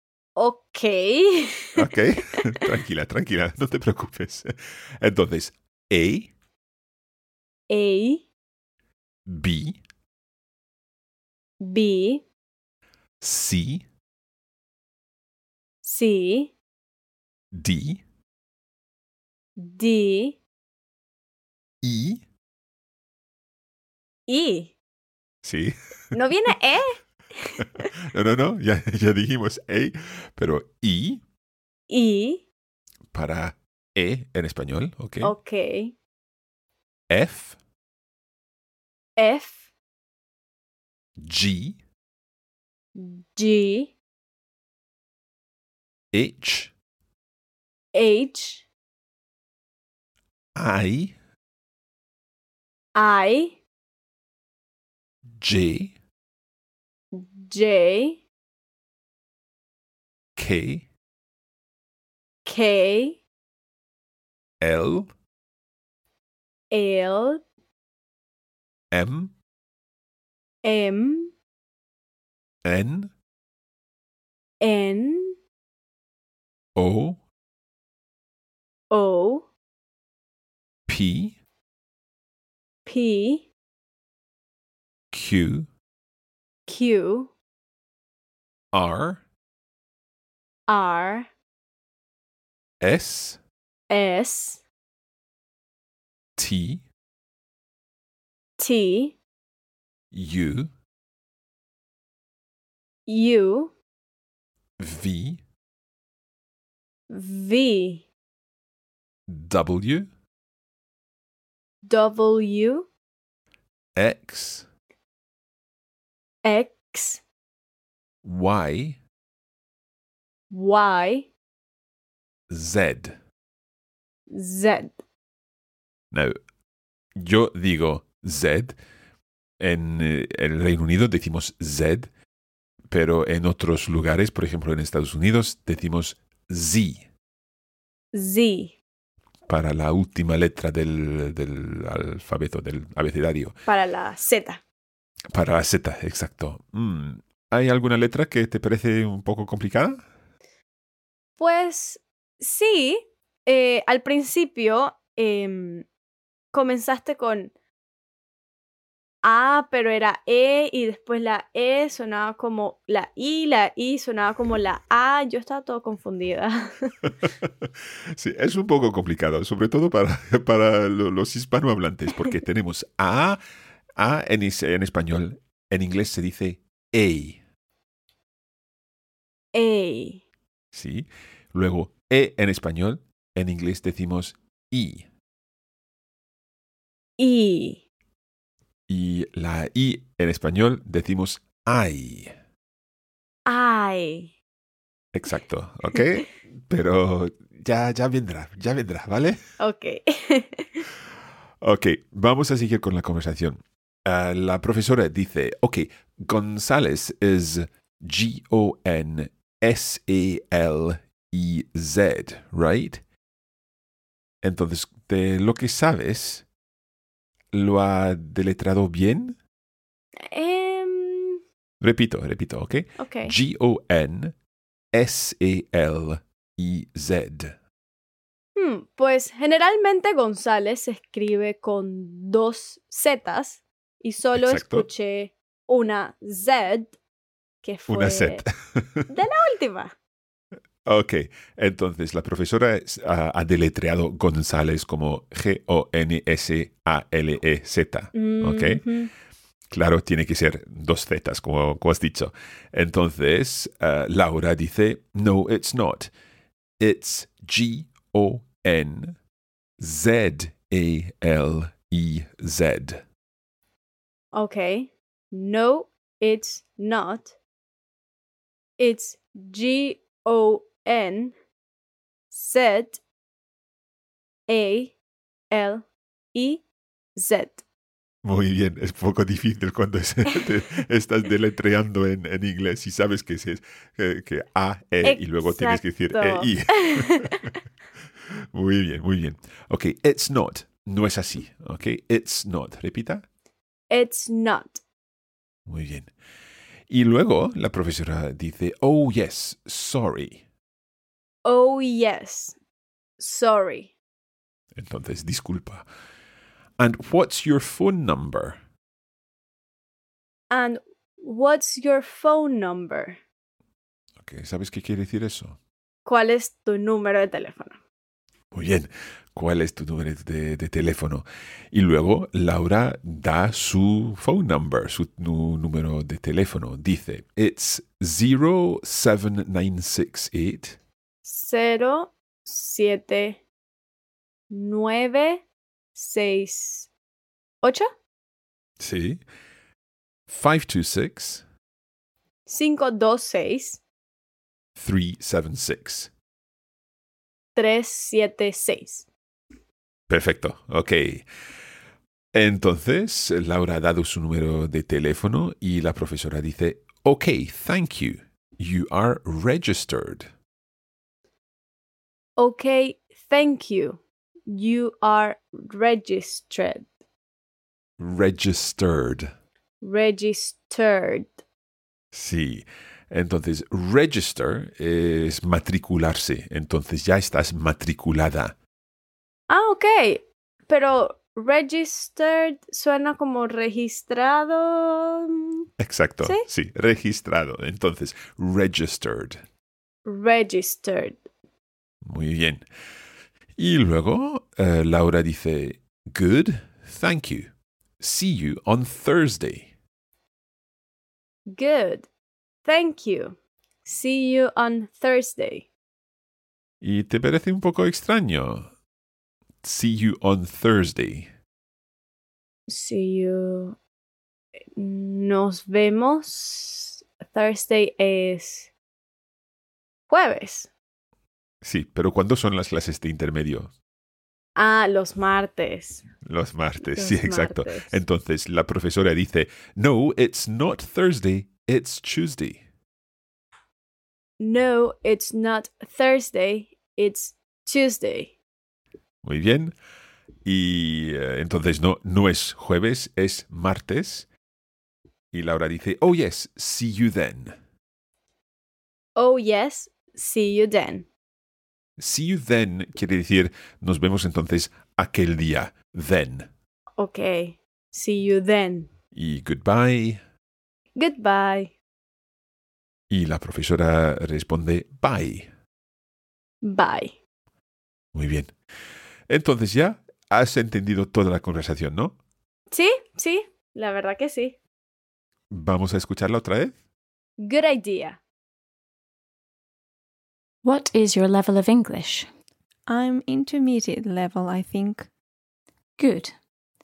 Ok. Ok, tranquila, tranquila, no te preocupes. Entonces, A, A, B, B, C, C, D, D, E. I. Sí, E. ¿No viene E? no, no, no, ya, ya dijimos A, pero I I. para E en español, ok. Ok. F, F, G, G, H, H, I, I, J, J, K, K, L, L, M, M, N, N, O, O, P, P, Q, Q, R, R, S, S, T, T, U, U, V, V, W, W, X, X, Y, Y, Z. Z. Now, yo digo Z. En eh, el Reino Unido decimos Z, pero en otros lugares, por ejemplo en Estados Unidos, decimos Z. Z. para la última letra del, del alfabeto, del abecedario. Para la Z. Para la Z, exacto. Mm, ¿Hay alguna letra que te parece un poco complicada? Pues sí, eh, al principio em, comenzaste con A, pero era E, y después la E sonaba como la I, la I sonaba como la A. Yo estaba todo confundida. sí, es un poco complicado, sobre todo para, para lo- los hispanohablantes, porque tenemos A, A en, is- en español, en inglés se dice E, A, Ey, ¿sí? Luego E en español, en inglés decimos I. I, Y la I en español decimos I. I. Exacto, ¿ok? Pero ya, ya vendrá, ya vendrá, ¿vale? Ok. Ok, vamos a seguir con la conversación. Ah, la profesora dice, ok, González is G-O-N-S-A-L-E-Z. E Z, right? Entonces, de lo que sabes, ¿lo ha deletrado bien? Em, Repito, repito, ¿ok? ok. E G-O-N-S-A-L-E-Z. Hmm, pues generalmente González se escribe con dos Zetas y solo Exacto. escuché una Z, que fue Una Z. la última. ok, entonces la profesora es- ah, ha, ha deletreado González como G-O-N-S-A-L-E-Z. E Ok. Ujú. Claro, tiene que ser dos zetas, como, como has dicho. Entonces, eh, Laura dice, no, it's not. It's E G-O-N-Z-A-L-E-Z. Ok. No, it's not. It's G O N Z A L E Z. Muy bien, es poco difícil cuando es- te estás deletreando en, en inglés y sabes que es, es, eh, que A, E y luego tienes que decir E, I. Exacto. Muy bien, muy bien. Ok, it's not, no es así. Ok, it's not, repita. It's not. Muy bien. Y luego la profesora dice, oh yes, sorry. Oh, yes. Sorry. Entonces, disculpa. And what's your phone number? And what's your phone number? Ok, ¿sabes qué quiere decir eso? ¿Cuál es tu número de teléfono? Muy bien. ¿Cuál es tu número de, de teléfono? Y luego Laura da su phone number, su nu- número de teléfono. Dice, it's 07968 0, 7, 9, 6, 8, sí, 526 5, 2, 6, 376. 3, 7, 6. Perfecto, ok. Entonces, Laura ha dado su número de teléfono y la profesora dice, ok, thank you. You are registered. Ok, thank you. You are registered. Registered. Registered. Sí. Entonces, register es matricularse. Entonces, ya estás matriculada. Ah, ok. Pero registered suena como registrado. mm, Exacto. ¿Sí? registrado. Entonces, registered. Registered. Muy bien. Y luego, eh, Laura dice, good, thank you. See you on Thursday. Good. Thank you. See you on Thursday. ¿Y te parece un poco extraño? See you on Thursday. See you. Nos vemos. Thursday es jueves. Sí, pero ¿cuándo son las clases de intermedio? Ah, los martes. Los martes, Los sí, exacto. martes. Entonces la profesora dice, no, it's not Thursday, it's Tuesday. No, it's not Thursday. It's Tuesday. Muy bien. Y eh, entonces no, no es jueves, es martes. Y Laura dice, oh yes, see you then. Oh, yes. See you then. See you then quiere decir, nos vemos entonces aquel día, then. Okay. See you then. Y goodbye. Goodbye. Y la profesora responde, bye. Bye. Muy bien. Entonces ya has entendido toda la conversación, ¿no? Sí, sí, la verdad que sí. Vamos a escucharla otra vez. Good idea. What is your level of English? I'm intermediate level, I think. Good.